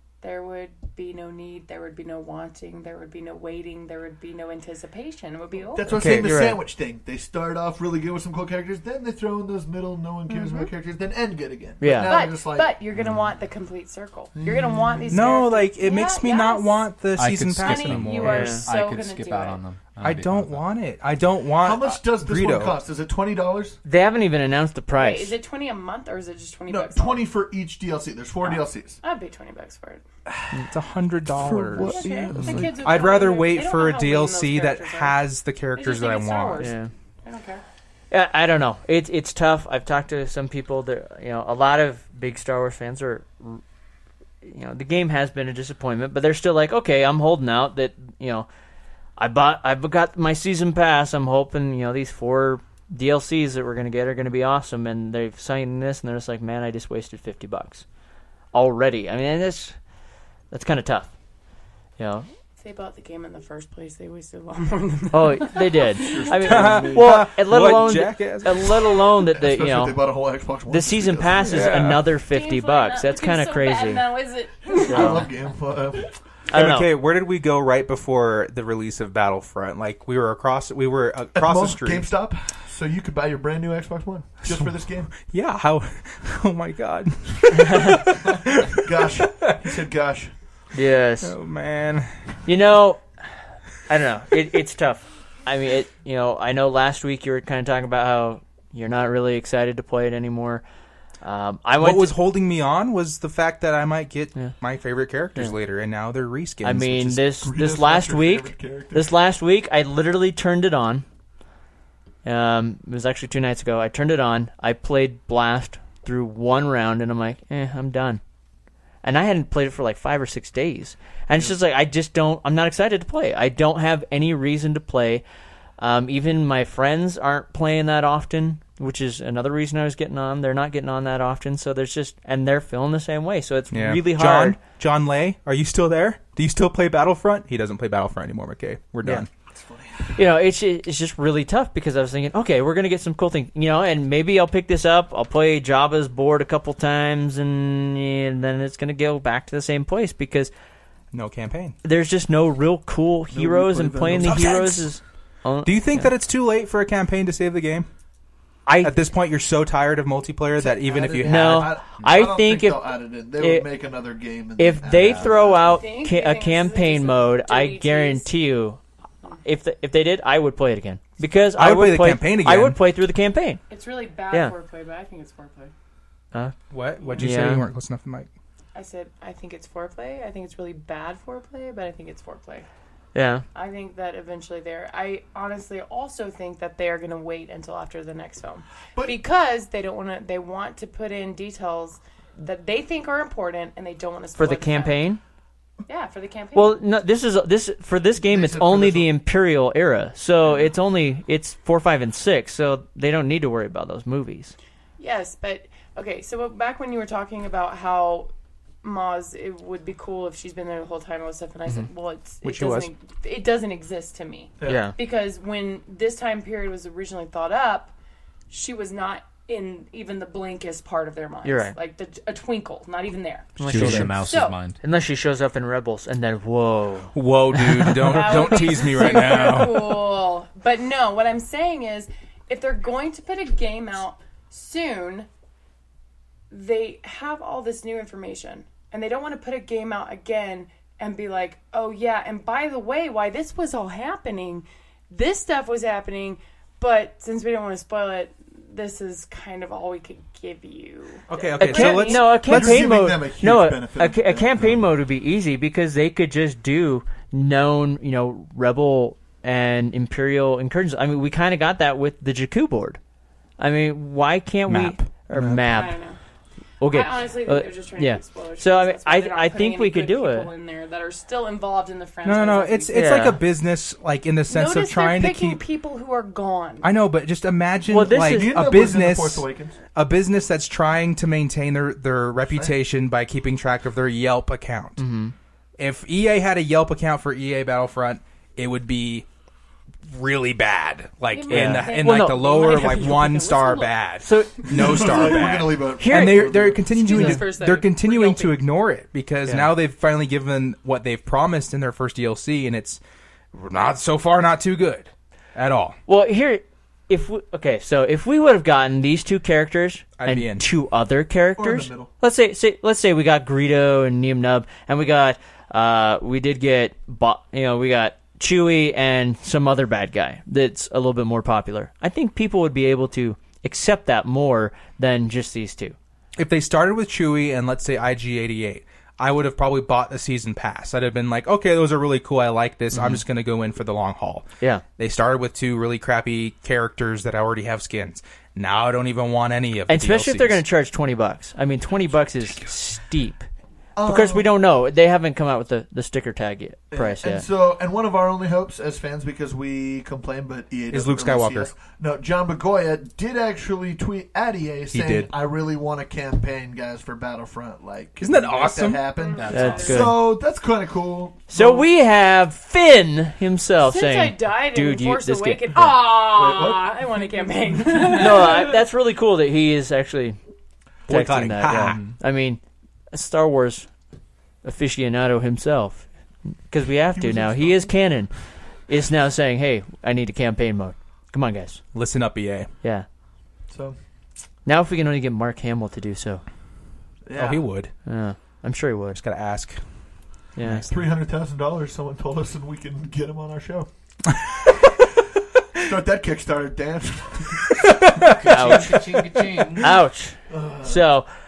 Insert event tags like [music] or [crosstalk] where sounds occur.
there would be no need, there would be no wanting, there would be no waiting, there would be no anticipation. It would be over. That's what Okay, I'm saying. The you're right. sandwich thing. They start off really good with some cool characters, then they throw in those middle, no one cares about characters, then end good again. Mm-hmm. Yeah. But now but, they're just like, mm. but you're gonna want the complete circle. You're gonna want these. No, characters- like it makes Yeah, me not yes. want the I season could skip pass them You more. are Yeah. so I gonna could skip do out it. on them. I'll I be don't fine with want it. I don't want. uh, how much does this burrito. one cost? Is it twenty dollars? They haven't even announced the Wait, price. is it twenty a month or is it just twenty No, bucks? twenty for each DLC. There's four DLCs. I'd pay twenty bucks for it. It's a hundred dollars. Okay. The kids would I'd probably rather do it. wait They don't for a know how lean those DLC that characters are. has the They characters just that I think it's Star want. Wars. yeah. I don't care. Yeah, I don't know. It's it's tough. I've talked to some people. That you know, a lot of big Star Wars fans are. You know, the game has been a disappointment, but they're still like, okay, I'm holding out. That you know, I bought, I've got my season pass. I'm hoping you know these four DLCs that we're gonna get are gonna be awesome. And they've signed this, and they're just like, man, I just wasted fifty bucks already. I mean, and that's that's kind of tough. You know. If they bought the game in the first place, they wasted a lot more than that. Oh, they did. I mean, well, and let What alone, jackass. and let alone that they, you Especially if know, they bought a whole Xbox One. The season pass is Yeah. another fifty bucks. That's kind of crazy. Now is it? uh, I love Game uh, Pass. I don't okay, know. where did we go right before the release of Battlefront? Like we were across, we were across the Most street. GameStop, so you could buy your brand new Xbox One just for this game. Yeah. How? [laughs] Oh my god. Gosh, he said, "Gosh." Yes, Oh man. you know, I don't know. It, it's tough. I mean, it. You know, I know last week you were kind of talking about how you're not really excited to play it anymore. Um, I went. What to- was holding me on was the fact that I might get Yeah. my favorite characters later, and now they're reskins. I which mean is- this Greedos this as last your week. favorite [laughs] character. This last week, I literally turned it on. Um, it was actually two nights ago. I turned it on. I played Blast through one round, and I'm like, eh, I'm done. And I hadn't played it for like five or six days, and it's just like I just don't. I'm not excited to play. I don't have any reason to play. Um, even my friends aren't playing that often, which is another reason I was getting on. They're not getting on that often, so there's just and they're feeling the same way. So it's Yeah. really hard. John, John Lay, are you still there? Do you still play Battlefront? He doesn't play Battlefront anymore. Okay, we're done. you know, it's it's just really tough because I was thinking, okay, we're gonna get some cool thing, you know, and maybe I'll pick this up. I'll play Java's board a couple times, and, and then it's gonna go back to the same place because No campaign. there's just no real cool heroes, replay and playing the value. No heroes sense. is. Do you think that it's too late for a campaign to save the game? I At this point, you're so tired of multiplayer that even if you Added have No. in. I, I don't think think, if- they'll add it in. They if- would make another game. And if then they add it. throw out Think? ca- You think a this is just campaign a mode, I dirty tease? guarantee you, if the, if they did, I would play it again because I I, would play the campaign I again. would play through the campaign. It's really bad Yeah. foreplay, but I think it's foreplay. what? What'd you Yeah. say? You weren't close enough to Mike. I said I think it's foreplay. I think it's really bad foreplay, but I think it's foreplay. Yeah, I think that eventually they're. I honestly also think that they are going to wait until after the next film, But- because they don't want to. They want to put in details that they think are important, and they don't want to for the campaign. Yeah, for the campaign. Well, no, this is this for this game. It's said for only this the one. Imperial era, so it's only it's four, five, and six. So they don't need to worry about those movies. Yes, but okay. So back when you were talking about how Maz, it would be cool if she's been there the whole time and all this stuff, and I said, well, it's Which she it was. doesn't it doesn't exist to me Yeah, because when this time period was originally thought up, she was not in even the blankest part of their minds. You're right. Like the, a twinkle, not even there. She was in Mouse's So- mind. unless she shows up in Rebels, and then whoa, Whoa, dude! Don't don't tease me right now. [laughs] cool. But no, what I'm saying is, if they're going to put a game out soon, they have all this new information, and they don't want to put a game out again and be like, "Oh yeah," and by the way, why this was all happening, this stuff was happening, but since we don't want to spoil it, this is kind of all we could give you. Okay, okay. So can't- let's no a campaign giving mode. them a huge no, a, benefit a, of the ca- a doubt, campaign mode would be easy because they could just do known, you know, Rebel and Imperial incursions. I mean, we kind of got that with the Jakku board. I mean, why can't Map. we or I map? don't know. Okay, I honestly think uh, they're just trying yeah. to keep spoilers. So I free. mean, That's why they're not I, I putting think any we could good do it. people in there that are still involved in the franchise. no, no, no. as we It's speak. it's like Yeah. a business, like in the sense Notice of trying they're to picking keep. people who are gone. I know, but just imagine Well, this like is- Didn't that a was in The Force business, [laughs] Awakens? a business that's trying to maintain their their reputation by keeping track of their Yelp E account. If EA had a Yelp account for EA Battlefront, it would be really bad, like in Yeah. the, in Well, like no. the lower Whatever like you one think it star was. bad, So [laughs] no star Like, we're bad. gonna leave it. Here- and they're they're continuing Excuse to us for a second. they're continuing to We're ignore it because Yeah. now they've finally given what they've promised in their first DLC, and it's not so far not too good at all. Well, here, if we, okay, so if we would have gotten these two characters I'd and be in. two other characters, middle. let's say, say, let's say we got Greedo and Neem Nub, and we got, uh, we did get, Bo- you know, we got Chewie and some other bad guy that's a little bit more popular. I think people would be able to accept that more than just these two. If they started with Chewie and let's say IG88, I would have probably bought the season pass. I'd have been like, okay, those are really cool. I like this. I'm just going to go in for the long haul. Mm-hmm. Yeah. They started with two really crappy characters that I already have skins. Now I don't even want any of. And especially if they're going to. to charge 20 bucks. I mean, 20 bucks is steep. Because Um, we don't know. They haven't come out with the, the sticker tag yet, price And yet. so, and one of our only hopes as fans, because we complain, but EA doesn't Luke really see Skywalker. us. No, John Bagoya did actually tweet at EA saying, did. "I really want a campaign, guys, for Battlefront." Like, Isn't that can we awesome? Make that happen. That's awesome. good. So that's kind of cool. So we have Finn himself Since saying, I died "Dude, in you Force this kid- Awakens, Yeah. ah, I want a [laughs] campaign. [laughs] no, I, that's really cool that he is actually boycotting that. yeah. I mean, a Star Wars aficionado himself, because we have to now. He is canon. Is now saying, "Hey, I need a campaign mode. Come on, guys. Listen up, E EA. Yeah. Oh, So Now, if we can only get Mark Hamill to do so, yeah, Oh, he would. uh, I'm sure he would. Just got to ask. Yeah. three hundred thousand dollars. Someone told us, and we can get him on our show. Start that Kickstarter, Dan. [laughs] Ouch. Ching-a-ching. Ouch. So,